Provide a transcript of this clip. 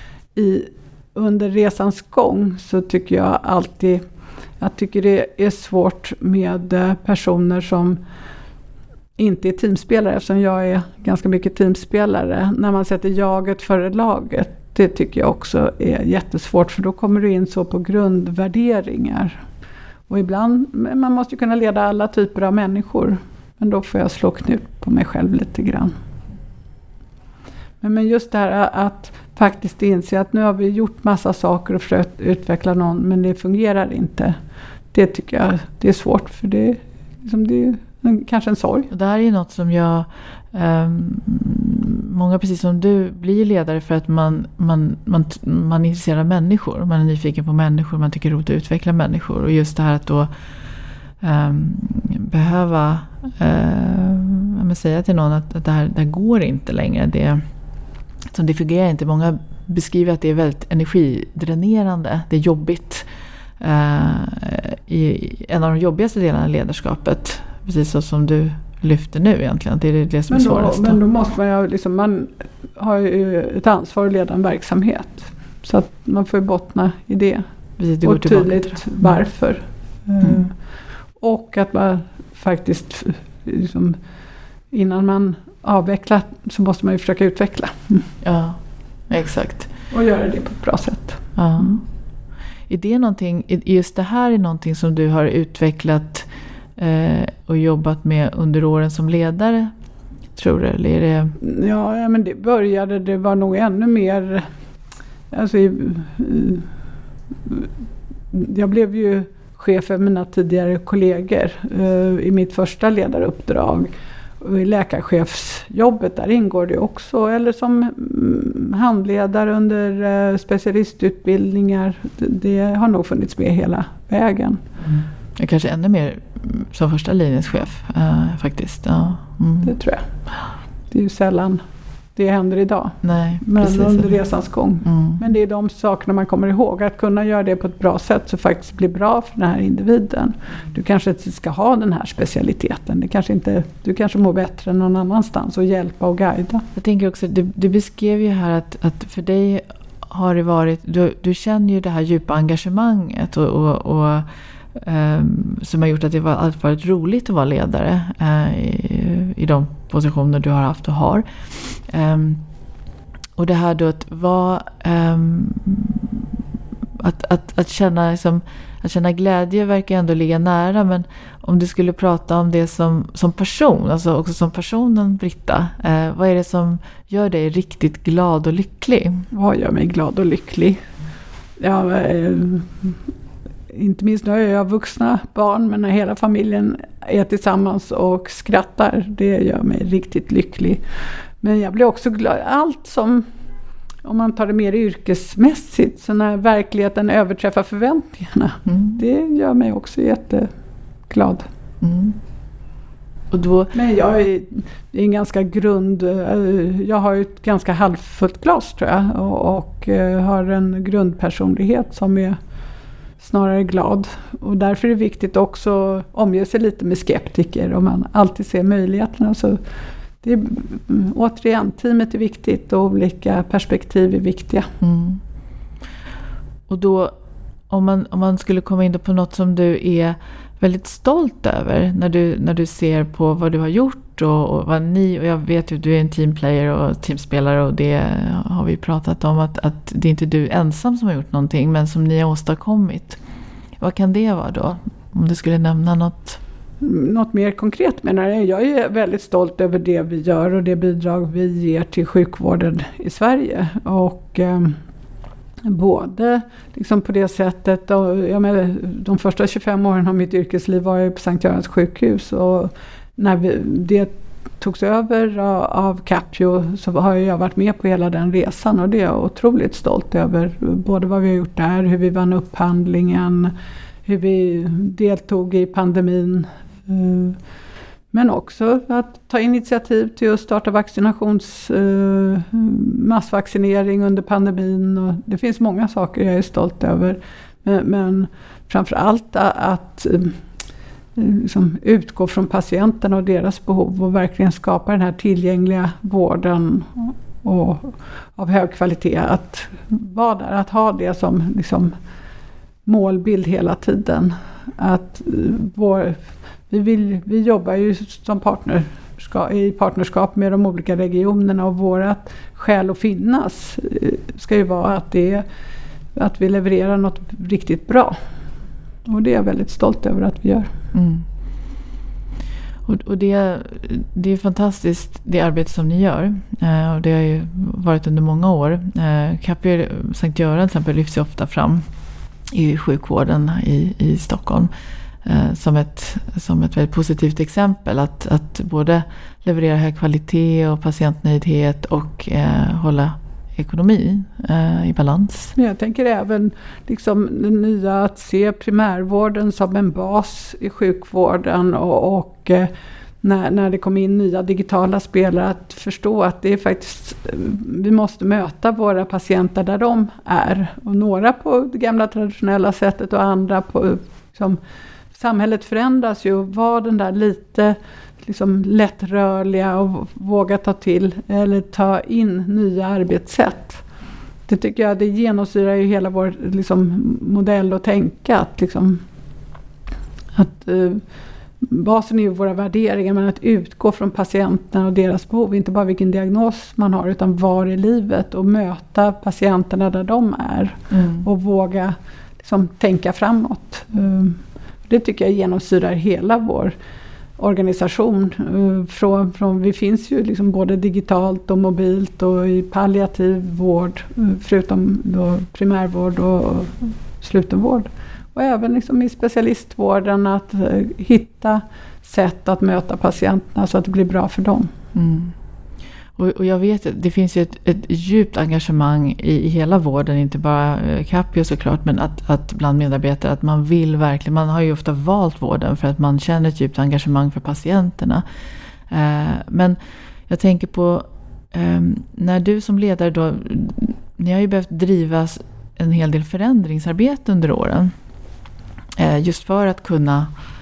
i, under resans gång så tycker jag alltid jag tycker det är svårt med eh, personer som inte är teamspelare eftersom jag är ganska mycket teamspelare. När man sätter jaget före laget. Det tycker jag också är jättesvårt för då kommer du in så på grundvärderingar. Och ibland, man måste ju kunna leda alla typer av människor. Men då får jag slå knut på mig själv lite grann. Men, just det här att faktiskt inse att nu har vi gjort massa saker och försökt utveckla någon men det fungerar inte. Det tycker jag det är svårt för det, liksom det kanske en sorg. Det här är ju något som jag um, Många precis som du blir ledare för att man, man, man, man är intresserad av människor. Man är nyfiken på människor, man tycker det är roligt att utveckla människor. Och just det här att då um, behöva eh, uh, säga till någon att, att det, här, det här går inte längre. Det, som det fungerar inte. Många beskriver att det är väldigt energidränerande. Det är jobbigt. Uh, i en av de jobbigaste delarna av ledarskapet. Precis så som du lyfter nu egentligen. Det är det som men är svårast. Men då måste man ju liksom, man har ju ett ansvar att leda en verksamhet. Så att man får ju bottna i det. Precis, det och tydligt varför. Mm. Uh, och att man faktiskt liksom, innan man avvecklar så måste man ju försöka utveckla. Mm. Ja, exakt. Och göra det på ett bra sätt. Ja. Mm. Är det någonting, just det här är någonting som du har utvecklat eh, och jobbat med under åren som ledare? Tror du? Eller är det... Ja, men det började, det var nog ännu mer... Alltså, jag blev ju chef för mina tidigare kollegor eh, i mitt första ledaruppdrag. Och I läkarchefsjobbet där ingår det också. Eller som mm, handledare under eh, specialistutbildningar. Det har nog funnits med hela vägen. Mm. Kanske ännu mer som första linjens chef uh, faktiskt. Ja. Mm. Det tror jag. Det är ju sällan det händer idag. Nej, men precis. under resans gång. Mm. Men det är de sakerna man kommer ihåg. Att kunna göra det på ett bra sätt så faktiskt blir bra för den här individen. Du kanske inte ska ha den här specialiteten. Det kanske inte, du kanske mår bättre någon annanstans och hjälpa och guida. Jag tänker också, du, du beskrev ju här att, att för dig har det varit, du, du känner ju det här djupa engagemanget och, och, och Ehm, som har gjort att det har alltid varit roligt att vara ledare eh, i, i de positioner du har haft och har. Ehm, och det här då att vara... Ehm, att, att, att, känna, liksom, att känna glädje verkar ändå ligga nära. Men om du skulle prata om det som, som person, alltså också som personen Britta. Eh, vad är det som gör dig riktigt glad och lycklig? Vad gör mig glad och lycklig? Ja, eh, inte minst nu har jag vuxna barn, men när hela familjen är tillsammans och skrattar, det gör mig riktigt lycklig. Men jag blir också glad. Allt som, om man tar det mer yrkesmässigt, så när verkligheten överträffar förväntningarna, mm. det gör mig också jätteglad. Mm. Och då... Men jag är, är en ganska grund... Eh, jag har ett ganska halvfullt glas tror jag och, och eh, har en grundpersonlighet som är snarare glad. Och därför är det viktigt också att omge sig lite med skeptiker och man alltid ser möjligheterna. Så det är, mm, återigen, teamet är viktigt och olika perspektiv är viktiga. Mm. Och då, om man, om man skulle komma in på något som du är väldigt stolt över när du, när du ser på vad du har gjort och, och vad ni, och jag vet ju att du är en teamplayer och teamspelare och det har vi pratat om att, att det är inte du ensam som har gjort någonting men som ni har åstadkommit. Vad kan det vara då? Om du skulle nämna något? Något mer konkret menar jag. Jag är väldigt stolt över det vi gör och det bidrag vi ger till sjukvården i Sverige. Och, eh, Både liksom på det sättet, och, jag menar, de första 25 åren av mitt yrkesliv var jag på Sankt Görans sjukhus och när vi, det togs över av Capio så har jag varit med på hela den resan och det är jag otroligt stolt över. Både vad vi har gjort där, hur vi vann upphandlingen, hur vi deltog i pandemin. Eh, men också att ta initiativ till att starta vaccinations, eh, massvaccinering under pandemin. Det finns många saker jag är stolt över. Men, framför allt att eh, liksom utgå från patienterna och deras behov och verkligen skapa den här tillgängliga vården och av hög kvalitet. Att vara där, att ha det som liksom målbild hela tiden. Att eh, vår, vi, vill, vi jobbar ju som partner i partnerskap med de olika regionerna och vårt skäl att finnas eh, ska ju vara att, det, att vi levererar något riktigt bra. Och det är jag väldigt stolt över att vi gör. Mm. Och, det, det är fantastiskt det arbete som ni gör. Eh, och det har ju varit under många år. Eh, Capio Sankt Göran till exempel lyfts ju ofta fram i sjukvården i, i Stockholm. Eh, som, ett, som ett väldigt positivt exempel. Att, att både leverera hög kvalitet och patientnöjdhet och eh, hålla ekonomi eh, i balans. Jag tänker även liksom det nya att se primärvården som en bas i sjukvården och, och eh, när, när det kom in nya digitala spelare att förstå att det är faktiskt, eh, vi måste möta våra patienter där de är. Och några på det gamla traditionella sättet och andra på liksom, samhället förändras ju och var den där lite liksom lättrörliga och våga ta till eller ta in nya arbetssätt. Det tycker jag det genomsyrar ju hela vår liksom, modell och tänka. Att, liksom, att eh, basen är ju våra värderingar men att utgå från patienterna och deras behov. Inte bara vilken diagnos man har utan var i livet och möta patienterna där de är. Mm. Och våga liksom, tänka framåt. Um, det tycker jag genomsyrar hela vår organisation. Eh, från, från, vi finns ju liksom både digitalt och mobilt och i palliativ vård eh, förutom då primärvård och slutenvård. Och även liksom i specialistvården att eh, hitta sätt att möta patienterna så att det blir bra för dem. Mm. Och, och, jag vet att det finns ett, ett djupt engagemang i, i, hela vården, inte bara eh, Capio såklart, men att, att bland medarbetare att man vill verkligen, man har ju ofta valt vården för att man känner ett djupt engagemang för patienterna. Eh, men jag tänker på eh, när du som ledare då, ni har ju behövt drivas en hel del förändringsarbete under åren. Eh, just för att kunna